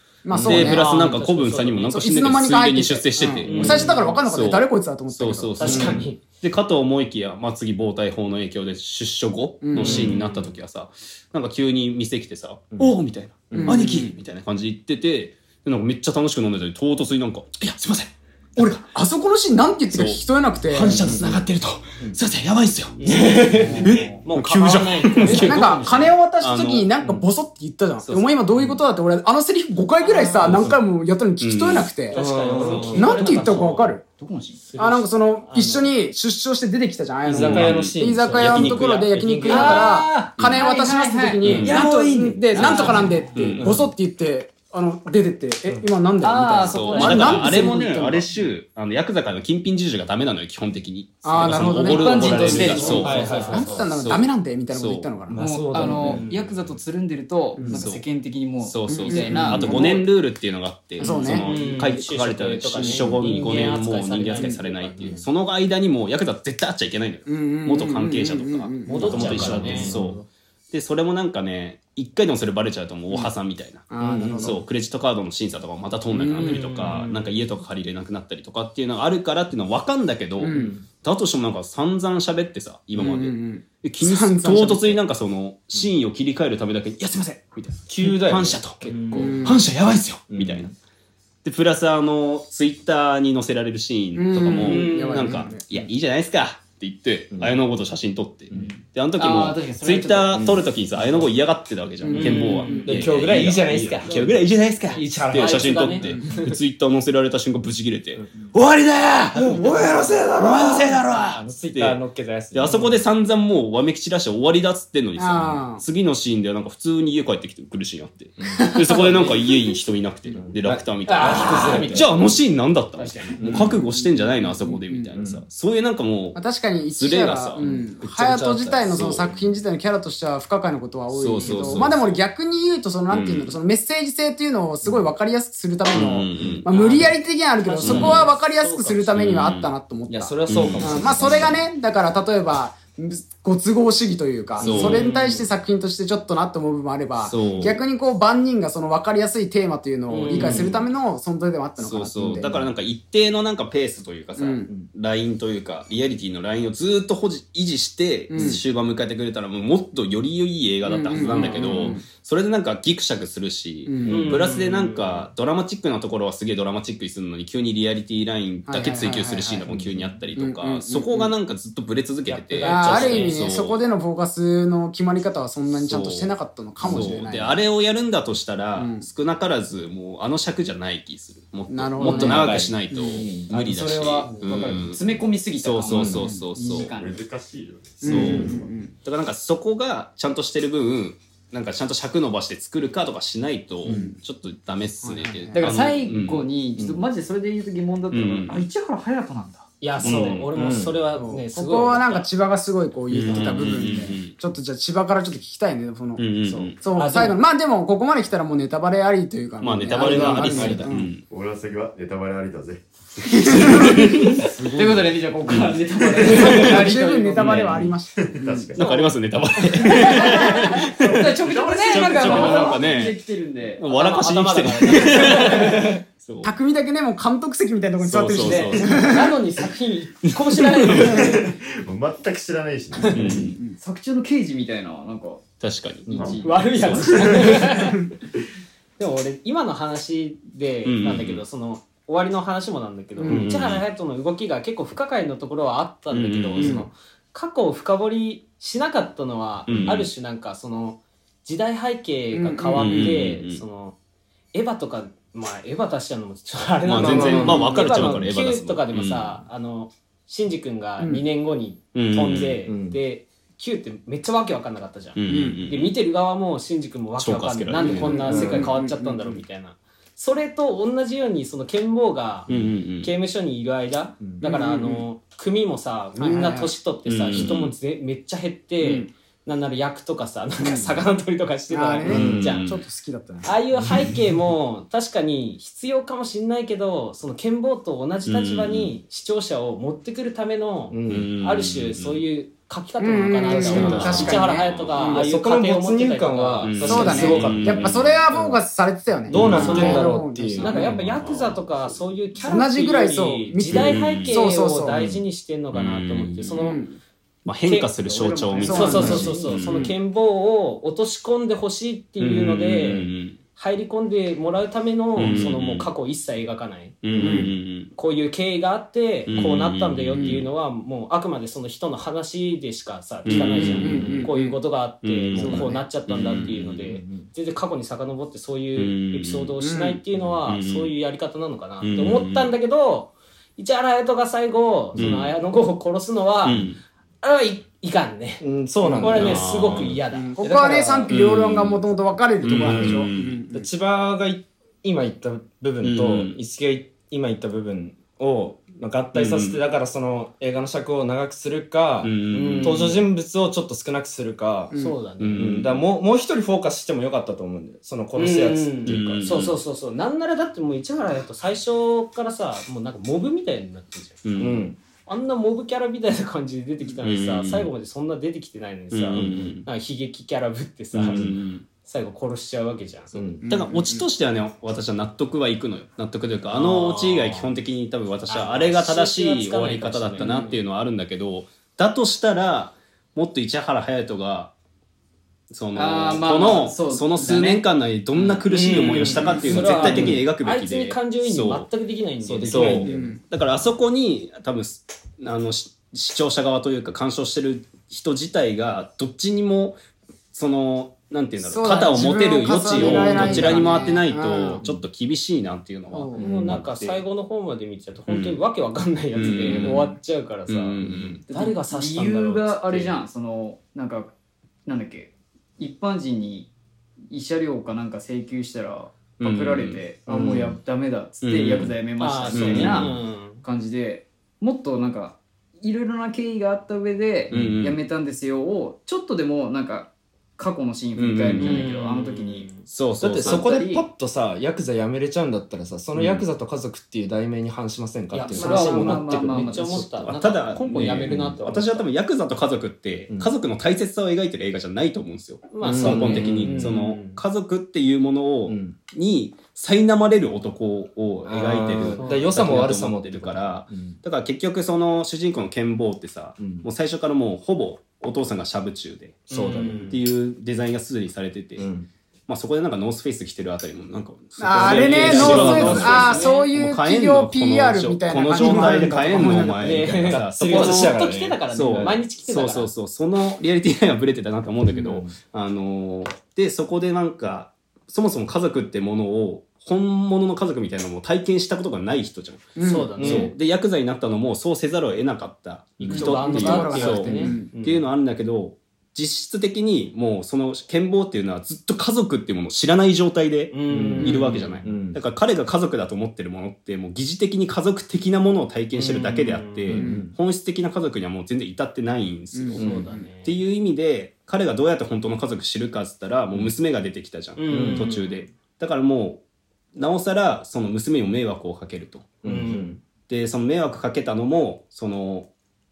まあそうでプね。ラスなんか古文さんにもなんそかうい死んつでのて間につかい入っでてにて出世してて、うん最初だから分かんなかったそねう誰こいつだと思ってたそけうど。そうそう確かに、でかと思いきやまあ次防体法の影響で出所後のシーンになった時はさ、なんか急に店来てさ「おお!」みたいな「兄貴!」みたいな感じで言っててでなんかめっちゃ楽しく飲んでたり唐突になんか「いやすいません俺あそこのシーンなんて言ってるか聞き取れなくて反射と繋がってると、すいません、やばいっすよ。もう構わないえなんか金を渡した時あにのなんかボソって言ったじゃん。そでうそうお前今どういうことだって俺あのセリフ5回ぐらいさうん何回もやったのに聞き取れなくて。確かに俺も聞いれななかんて言ったかわかるどこのシーンあ、なんかそのあの一緒に出張して出てきたじゃん。ああいう居の酒屋のシーン居酒屋のところで焼肉屋からあー金渡しますって時はいはいはいに、なんといやもういいで、なんとかなんでってうんボソって言って、あの、出てって、え、今なんだよみたいあなー。そう、そこまあねだからなあんてセれリフもね、言ったのあれ州、あのヤクザからの金品授受がダメなのよ、基本的に。あーなるほどねその一般人としておごるそう、はいはいなんつったんだろうダメなんでみたいなこと言ったのかな。まあもそううだあねのうんヤクザとつるんでるとなんか世間的にもうそうそうみたそういなあと5年ルールっていうのがあってそうねうんの書いて書かれた就職とかね書後に5年もう人間扱いされないっていうその間にもうヤクザ絶対会っちゃいけないのようんうんうんうん元関係者とかうんうんうん戻っちゃうから元々ね一緒だったそうでそれもなんかね一回でもそれバレちゃうともうおはさんみたいなああ、なるほど。そうクレジットカードの審査とかもまた通んなくなったりとかなんか家とか借りれなくなったりとかっていうのがあるからっていうのは分かんだけどんだとしてもなんか散々喋ってさ今まうんうんでうんで気に散々喋唐って突になんかそのシーンを切り替えるためだけに「いやすいません」みたいな急だよね反射と結構うん反射やばいっすよ、うんみたいな。でプラスあのツイッターに載せられるシーンとかも、うんやばいなねんか、いやいいじゃないですかって言って、うん綾野剛と写真撮って、であの時もあー確かにそツれイはちょっとッター撮る時にさ綾野剛嫌がってたわけじゃん、うん剣豪は、うんやや今日ぐらいいいじゃないですか今日ぐらいいいじゃないですかいいじゃないって写真撮って、でツイッター載せられた瞬間ブチ切れて、終わりだよお前のせいだろお前のせいだろあのツイッター乗っけたやつで、あそこで散々もうわめき散らして終わりだっつってんのにあさー、次のシーンではなんか普通に家帰ってきてくるシーンあって、で、そこでなんか家に人いなくて、で、ラクターみたいあー引きずられな。てじゃああのシーンなんだったの確かもう覚悟してんじゃないのあそこでみたいなさ。そういうなんかまもあう、確かに一ズレ話がさうんめちゃめちゃあった隼人自体のそのそう作品自体のキャラとしては不可解なことは多いけそうそうそうどまあでも俺逆に言うとそのなんていうんだろうそのメッセージ性っていうのをすごい分かりやすくするためうんうのんまあ無理やり的にはあるけどうんそこは分かりやすくするためにはあったなと思っいたや、それはそうかもしれない。うんまあそれがねだから例えばご都合主義というかそうそれに対して作品としてちょっとなと思う部分もあればそう逆にこう万人がその分かりやすいテーマというのを理解するための存在でもあったのかそなうと思っそう。てだからなんか一定のなんかペースというかさうん、ラインというか、リアリティのラインをずーっと保持維持してうん、終盤迎えてくれたらもうもっとより良い映画だったはずなんだけどうんうんうんうん、それでなんかギクシャクするし、うんプラスでなんかドラマチックなところはすげえドラマチックにするのに急にリアリティラインだけ追求するシーンとかも急にあったりとうんうんうんうかんそこがなんかずっとブレ続けててあーある意味ねうそこでのフォーカスの決まり方はそんなにちゃんとしてなかったのかもしれそうないであれをやるんだとしたら、うん少なからずもうあの尺じゃない気するもっとなるほどねもっと長くしないと無理だし、それはわかるうん詰め込みすぎたそ感うそうそうそうそう、二時間難しいよね。そううんだからなんかそこがちゃんとしてる分なんかちゃんと尺伸ばして作るかとかしないとちょっとダメっすねって、だから最後ににちょっとマジでそれで言うと疑問だったのが、うんあ市原隼人なんだいやそう、俺もそれはね、すこごいこはなんか千葉がすごいこう言ってた部分うんうんうんうでちょっとじゃあ千葉からちょっと聞きたいねそのうんうんうんそうそうあでも最後のまあでもここまで来たらもうネタバレありというかまあネタバレがありとすぎだ、ううんん俺の先はネタバレありだぜ。 ということでねじゃあここからネタバ レ十分ネタバレはありました確かに。なんかありますネタ バレちょくち ょくねなんかちょくちょくなんか ね来てるんで笑かしに来てる。そう匠だけねもう監督席みたいなところに座そってるうそしうねそう。なのに作品一個も知らないのにもう全く知らないしね。うん作中の刑事みたいななんか確かに。まあ悪いやつじゃん でも俺今の話でなんだうけど、んうんうんその終わりの話もなんだけど、うんうんうん市原隼人の動きが結構不可解なところはあったんだけど、うんうんうんその過去を深掘りしなかったのは、うんうんある種なんかその時代背景が変わっうて、んうんうんうんそのエヴァとかまあエヴァ出しちゃうのもちょっとあれまなあんだ全然、まあわ分かるっちゃ分かる、エエヴヴァァだのす Q とかでもさ、あのシンジ君が2年後にうん飛んで、うんで Q ってめっちゃわけわかんなかったじゃんう。んうんで見てる側もシンジ君もわけわかんない超なん助でけこられんるな世界変わっちゃったんだろうみたいなそれと同じようにその剣豪がうんうん刑務所にいる間だからあの組もさみんな年取ってうさん人もぜめっちゃ減ってなんなら役とかさなんか魚取りとかしてあたれうんねじゃんちょっと好きだったねああいう背景も確かに必要かもしんないけどその剣豪と同じ立場に視聴者を持ってくるためのうんうん。ある種そうう。いう書き方なのかなってうん思うんっ確かにねた市原隼人がああいう過程を持ってたりとかうん確そかうだにすごかっうんた。ねやっぱそれはフォーカスされてたよねどうなってんだろうっていう。なんかやっぱヤクザとかそういうキャラって同じいうよぐらいりそう時代背景そうそうそをう大事にしてんのかなと思っうてんそうのんまあ変化する象徴みたいそな。うそうそうそうそううんその剣棒を落とし込んでほしいっていうのうんうんうでん入り込んでもらうための、うんそのもう過去一切描かない。うんうんうんこういう経緯があってうんこうなったんだよっていうのはもうあくまでその人の話でしかさ聞かないじゃうんうんうんんこういうことがあってうんもうこうなっちゃったんだっていうので全然過去に遡ってそういうエピソードをしないっていうのはうんそういうやり方なのかなって思ったんだけど市原隼人が最後そうんの綾野剛を殺すのはうんあれはいいかんねうん、そうなんだこれよなねすごく嫌だここはねだから賛否両論がもともと分かれるところなんでしょ、うんで千葉がい今言った部分と、うん一木が今言った部分を、まあ、合体させて、うんだからその映画の尺を長くするか、うん登場人物をちょっと少なくするか、うんそうだね、うんだからもうもう一人フォーカスしてもよかったと思うんだよその殺すやつっていうか、うんそうそうそうそうなんならだってもう市原だと最初からさもうなんかモブみたいになってるじゃんううんんあんなモブキャラみたいな感じで出てきたのにさ、うん最後までそんな出てきてないのにさ、うんうんうんなんか悲劇キャラぶってさ、うん最後殺しちゃうわけじゃん。うんだからオチとしてはね私は納得はいくのよ納得というかあのオチ以外基本的に多分私はあれが正しい終わり方だったなっていうのはあるんだけどだとしたらもっと市原隼人がそのあーまあこのそうそだねの数年間内にどんな苦しい思いをしたかっていうのをうんうん絶対的に描くべあきいつで、に感情移そう入全くできないんだよね。そうできないんだよんだからあそこに多分すあのし視聴者側というか鑑賞してる人自体がどっちにもそのなんていうんだろそううだね肩を持てる余地自分を重ねられないをどちらに回ってないうんとちょっと厳しいなっていうのは。うんもうなんか最後の方まで見ちゃうと本当にわけわかんないやつでうん終わっちゃうからさ、うんうん誰が刺したんだろうっつって理由があれじゃんそのなんかなんだっけ一般人に慰謝料かなんか請求したらパクられて、うんあもうやダメだっつっうんてヤクザやめまあしあたそうみねたういんな感じでもっとなんかいろいろな経緯があった上でうんやめたんですよをちょっとでもなんか過去のシーン振り返るじゃないけど、うんあの時にそうそだうってそこでパッとさヤクザ辞めれちゃうんだったらさそのヤクザと家族っていう題名に反しませんかっていういや話にもなってくるまあめまあまあまあねっちゃ思った。あなんたかだコンポやめるなって思った私は多分ヤクザと家族ってうん家族の大切さを描いてる映画じゃないと思うんですよ、まあうんそう根ね本的に、うんその家族っていうものを、うんに苛まれる男を描いあてーるだから良さも悪さもってるからうんだから結局その主人公の剣坊ってさ、うんもう最初からもうほぼお父さんがしゃぶ中でそうだねっていうデザインがすでにされてて、うんまあ、そこでなんかノースフェイス着てるあたりもなんかああれね、ノー白のスウェイス、ああ、そういうもう買え企んの業 PR みたいなこの感じ状もあ態るでんだ買とえん思のおう前みたいねなさそ釣りこをはずそっと来てたからねそう毎日来てたそかうらそうそうそのリアリティラインはブレてたなと思うんだけど、あのーでそこでなんかそもそも家族ってものを本物の家族みたいなのも体験したことがない人じゃん、うんそうだね、そうでヤクザになったのもそうせざるを得なかった人人があんのとかころっがていなうくそてうねっていうのはあるんだけど実質的にもうその剣謀っていうのはずっと家族っていうものを知らない状態でうんいるわけじゃない、うんだから彼が家族だと思ってるものってもう疑似的に家族的なものを体験してるだけであって、うん本質的な家族にはもう全然至ってないんですよ、うんそうだねっていう意味で彼がどうやって本当の家族知るかっつったらもう娘が出てきたじゃん、うん途中でだからもうなおさらその娘にも迷惑をかけるとうんうんでその迷惑かけたのもその